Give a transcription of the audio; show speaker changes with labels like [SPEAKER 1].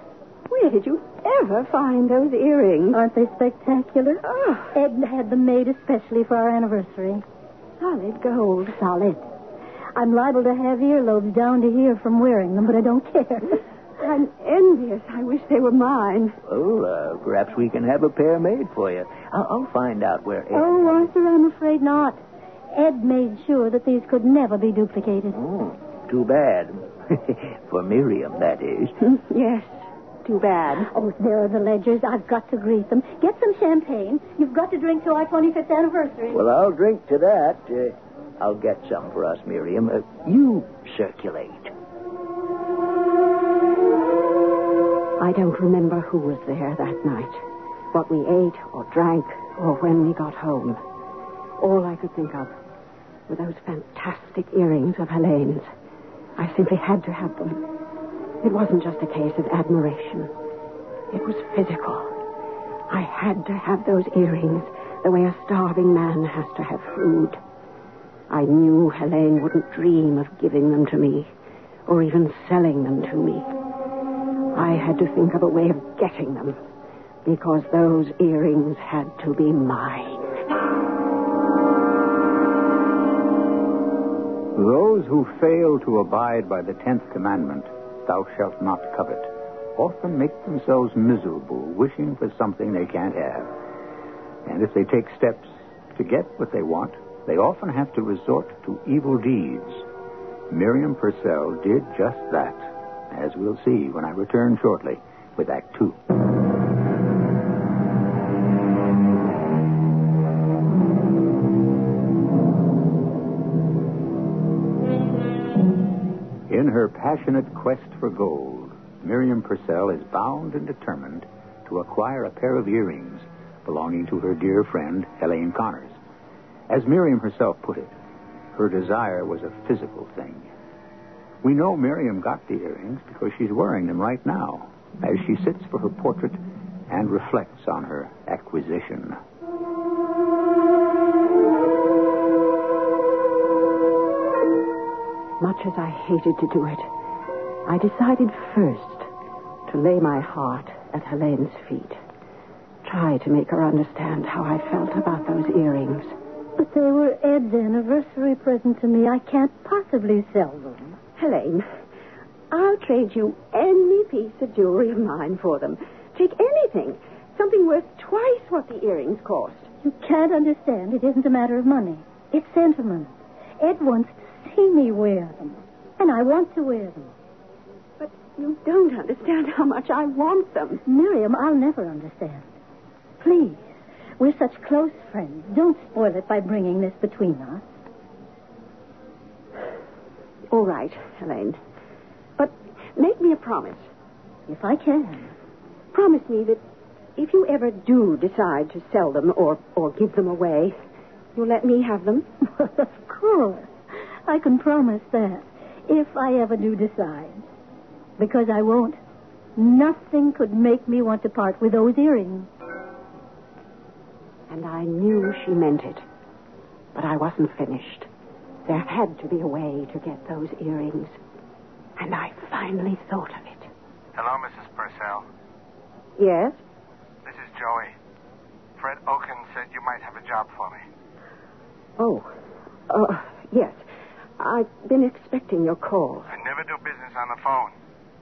[SPEAKER 1] where did you ever find those earrings?
[SPEAKER 2] Aren't they spectacular?
[SPEAKER 1] Oh,
[SPEAKER 2] Ed had them made especially for our anniversary.
[SPEAKER 1] solid gold.
[SPEAKER 2] Solid. I'm liable to have earlobes down to here from wearing them, but I don't care.
[SPEAKER 1] I'm envious. I wish they were mine.
[SPEAKER 3] Well, uh, perhaps we can have a pair made for you. I'll, I'll find out where Ed...
[SPEAKER 2] oh, Arthur, I'm afraid not. Ed made sure that these could never be duplicated.
[SPEAKER 3] Oh, too bad. for Miriam, that is.
[SPEAKER 1] yes, too bad.
[SPEAKER 2] Oh, there are the ledgers. I've got to greet them. Get some champagne. You've got to drink to our 25th anniversary.
[SPEAKER 3] Well, I'll drink to that. Uh, I'll get some for us, Miriam. Uh, you circulate.
[SPEAKER 1] I don't remember who was there that night, what we ate or drank, or when we got home. All I could think of were those fantastic earrings of Helene's. I simply had to have them. It wasn't just a case of admiration. It was physical. I had to have those earrings the way a starving man has to have food. I knew Helene wouldn't dream of giving them to me, or even selling them to me. I had to think of a way of getting them, because those earrings had to be mine.
[SPEAKER 4] Those who fail to abide by the tenth commandment, thou shalt not covet, often make themselves miserable, wishing for something they can't have. And if they take steps to get what they want, they often have to resort to evil deeds. Miriam Purcell did just that, as we'll see when I return shortly with Act Two. In her passionate quest for gold, Miriam Purcell is bound and determined to acquire a pair of earrings belonging to her dear friend, Helene Connors. As Miriam herself put it, her desire was a physical thing. We know Miriam got the earrings because she's wearing them right now as she sits for her portrait and reflects on her acquisition.
[SPEAKER 1] Much as I hated to do it, I decided first to lay my heart at Helene's feet. Try to make her understand how I felt about those earrings.
[SPEAKER 2] But they were Ed's anniversary present to me. I can't possibly sell them.
[SPEAKER 1] Helene, I'll trade you any piece of jewelry of mine for them. Take anything. Something worth twice what the earrings cost.
[SPEAKER 2] You can't understand. It isn't a matter of money. It's sentiment. Ed wants to see me wear them. And I want to wear them.
[SPEAKER 1] But you don't understand how much I want them.
[SPEAKER 2] Miriam, I'll never understand. Please. We're such close friends. Don't spoil it by bringing this between us.
[SPEAKER 1] All right, Helene. But make me a promise.
[SPEAKER 2] If I can.
[SPEAKER 1] Promise me that if you ever do decide to sell them or, or give them away, you'll let me have them.
[SPEAKER 2] of course. I can promise that. If I ever do decide. Because I won't. Nothing could make me want to part with those earrings.
[SPEAKER 1] And I knew she meant it. But I wasn't finished. There had to be a way to get those earrings. And I finally thought of it.
[SPEAKER 5] Hello, Mrs. Purcell.
[SPEAKER 1] Yes?
[SPEAKER 5] This is Joey. Fred Oaken said you might have a job for me.
[SPEAKER 1] Oh. Uh, yes. I've been expecting your call.
[SPEAKER 5] I never do business on the phone.